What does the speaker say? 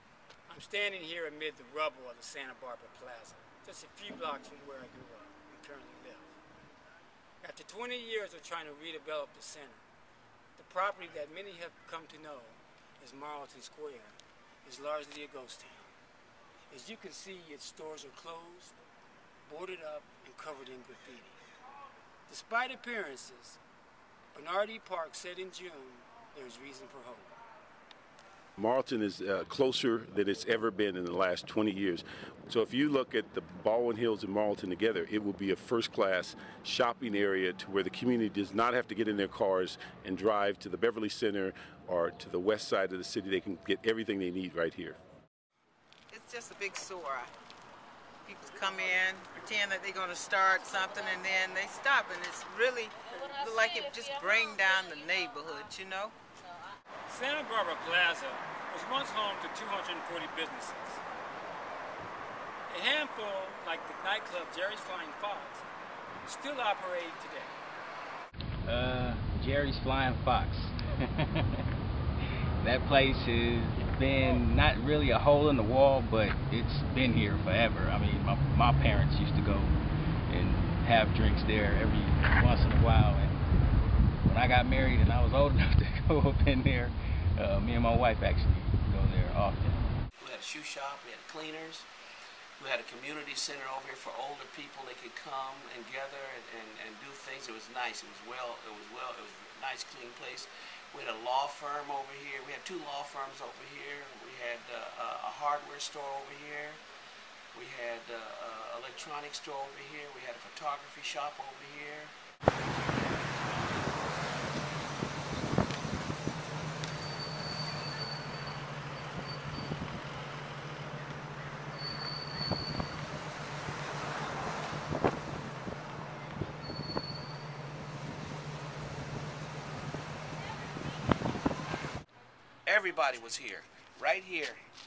I'm standing here amid the rubble of the Santa Barbara Plaza, just a few blocks from where I grew up and currently live. After 20 years of trying to redevelop the center, the property that many have come to know as Marlton Square is largely a ghost town. As you can see, its stores are closed, boarded up, and covered in graffiti. Despite appearances, Bernard Parks said in June there is reason for hope. Marlton is uh, closer than it's ever been in the last 20 years. So if you look at the Baldwin Hills and Marlton together, it will be a first-class shopping area to where the community does not have to get in their cars and drive to the Beverly Center or to the west side of the city. They can get everything they need right here. It's just a big sore people come in, pretend that they're going to start something, and then they stop, and it's really like it just bring down the neighborhood, you know? Santa Barbara Plaza was once home to 240 businesses. A handful, like the nightclub Jerry's Flying Fox, still operate today. Uh, Jerry's Flying Fox. that place is been not really a hole in the wall, but it's been here forever. I mean, my, my parents used to go and have drinks there every once in a while. And when I got married and I was old enough to go up in there, uh, me and my wife actually go there often. We had a shoe shop, we had cleaners, we had a community center over here for older people. They could come and gather and, and, and do things. It was nice. It was well. It was well. It was a nice, clean place. We had a law firm over here. We had two law firms over here. We had uh, a hardware store over here. We had uh, an electronics store over here. We had a photography shop over here. Everybody was here, right here.